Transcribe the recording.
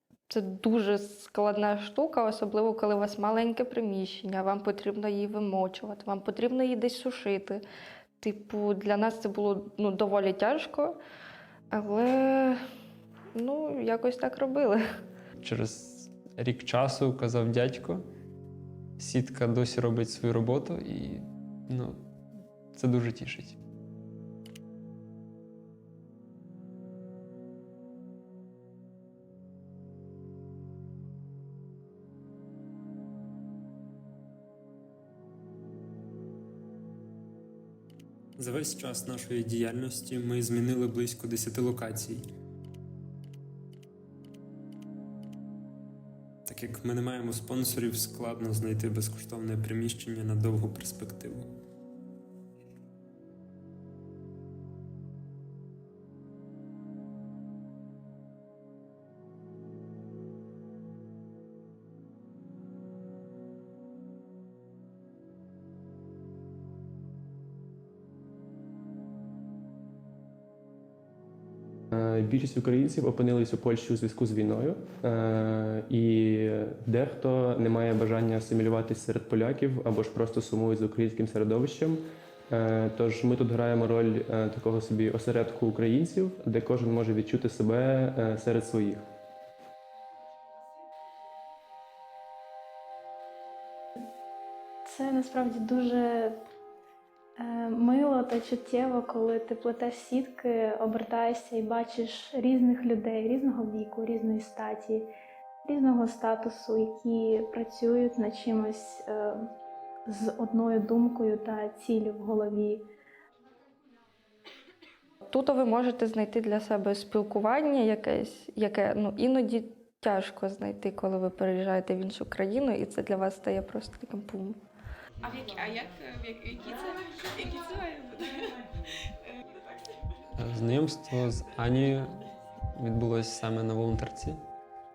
Це дуже складна штука, особливо коли у вас маленьке приміщення, вам потрібно її вимочувати, вам потрібно її десь сушити. Типу, для нас це було ну, доволі тяжко, але ну, якось так робили. Через рік часу казав дядько, сітка досі робить свою роботу, і ну, це дуже тішить. За весь час нашої діяльності ми змінили близько 10 локацій. Як ми не маємо спонсорів, складно знайти безкоштовне приміщення на довгу перспективу. Більшість українців опинились у Польщі у зв'язку з війною, е, і дехто не має бажання асимілюватися серед поляків або ж просто сумує з українським середовищем. Е, Тож ми тут граємо роль е, такого собі осередку українців, де кожен може відчути себе е, серед своїх. Це насправді дуже е, мило та чуттєво, коли ти плетеш сітки, обертаєшся і бачиш різних людей, різного віку, різної статі, різного статусу, які працюють над чимось е, з одною думкою та ціллю в голові. Тут ви можете знайти для себе спілкування якесь, яке ну, іноді тяжко знайти, коли ви переїжджаєте в іншу країну, і це для вас стає просто таким пум. А, в які, а як, в як- які це, які це має бути? Знайомство з Анією відбулося саме на волонтерці,